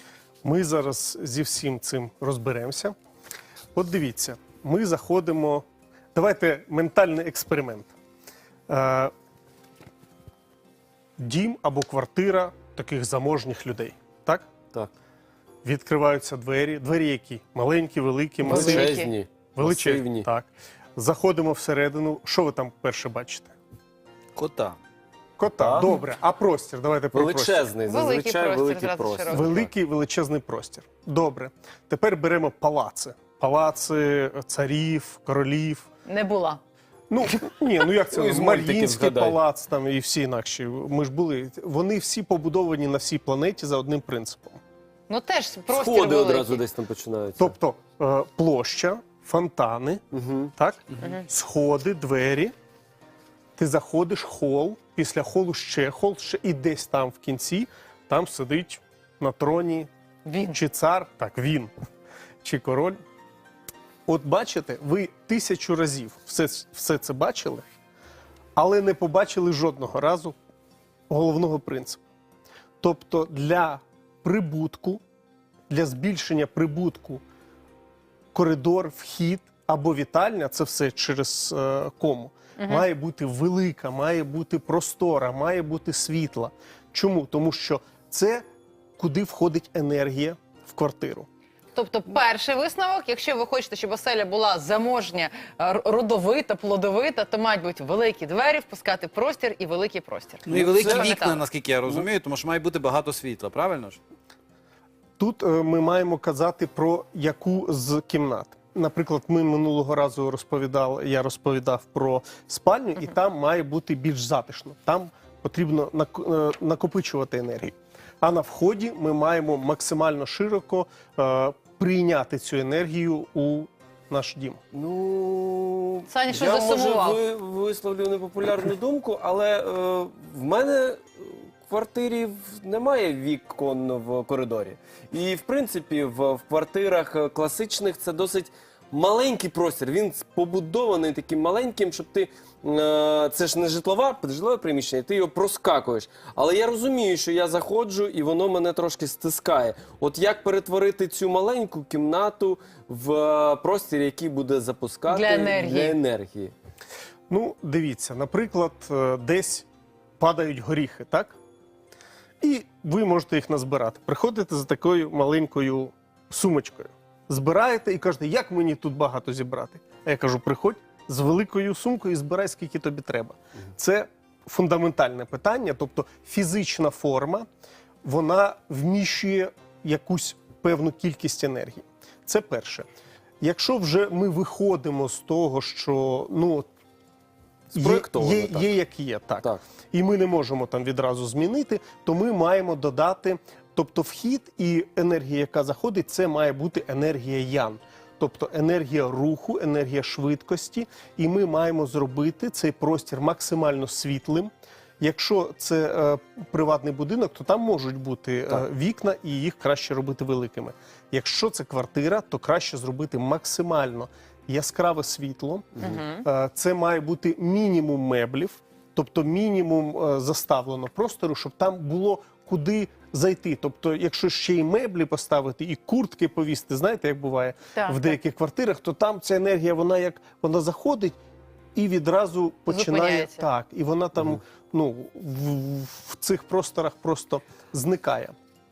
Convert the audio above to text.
Ми зараз зі всім цим розберемося. От дивіться, ми заходимо. Давайте ментальний експеримент. Е, дім або квартира таких заможніх людей. Так? Так. Відкриваються двері. Двері які? Маленькі, великі, масивні. Величезні, Величезні. масивні. Так. Заходимо всередину. Що ви там перше бачите? Кота. Кота. Добре. А простір? Давайте про простір. Величезний, Великий зазвичай простір, великий зразу простір. широкий. Великий величезний простір. Добре. Тепер беремо палаци. Палаци царів, королів. Не була. Ну ні, ну як це Ну, із мультиків Мар'їнський згадай. палац там і всі інакші. Ми ж були. Вони всі побудовані на всій планеті за одним принципом. Ну теж простір Сходи великий. одразу десь там починаються. Тобто е, площа, фонтани, Угу. так? сходи, двері. Ти заходиш, хол, після холу ще хол, ще і десь там в кінці там сидить на троні Він. чи цар, так він, чи король. От бачите, ви тисячу разів все, все це бачили, але не побачили жодного разу головного принципу. Тобто для прибутку, для збільшення прибутку, коридор, вхід або вітальня це все через е, кому. Має бути велика, має бути простора, має бути світла. Чому? Тому що це куди входить енергія в квартиру. Тобто, перший висновок, якщо ви хочете, щоб оселя була заможня, р- родовита, плодовита, то мають бути великі двері, впускати простір і великий простір. Ну і великі Це- вікна, наскільки я розумію, тому що має бути багато світла, правильно ж? Тут е, ми маємо казати про яку з кімнат. Наприклад, ми минулого разу розповідали, я розповідав про спальню, і там має бути більш затишно. Там потрібно е, накопичувати енергію. А на вході ми маємо максимально широко е, прийняти цю енергію у наш дім. Ну, Саня, що я засумував? може ви, висловлю непопулярну думку, але е, в мене квартирі в- немає вікон в коридорі. І в принципі, в, в квартирах е, класичних це досить маленький простір. Він побудований таким маленьким, щоб ти. е, Це ж не житлова, житлове приміщення, ти його проскакуєш. Але я розумію, що я заходжу і воно мене трошки стискає. От як перетворити цю маленьку кімнату в е, простір, який буде запускати Для енергії. Для енергії. Ну, дивіться, наприклад, е, десь падають горіхи, так? І ви можете їх назбирати. Приходите за такою маленькою сумочкою. Збираєте і кажете, як мені тут багато зібрати? А я кажу, приходь з великою сумкою і збирай, скільки тобі треба. Це фундаментальне питання, тобто фізична форма, вона вміщує якусь певну кількість енергії. Це перше. Якщо вже ми виходимо з того, що ну, є, Спроєктовано, є, так. є як є, так. Так. І ми не можемо там відразу змінити, то ми маємо додати, тобто вхід і енергія, яка заходить, це має бути енергія ян. Тобто енергія руху, енергія швидкості, і ми маємо зробити цей простір максимально світлим. Якщо це е, приватний будинок, то там можуть бути е, вікна, і їх краще робити великими. Якщо це квартира, то краще зробити максимально яскраве світло. Е, Це має бути мінімум меблів, тобто мінімум е, заставлено простору, щоб там було куди зайти. Тобто, якщо ще й меблі поставити, і куртки повісти, знаєте, як буває Так, в деяких квартирах, то там ця енергія, вона як вона заходить. І відразу починає Зупиняється. так, і вона там ну в, в цих просторах просто зникає.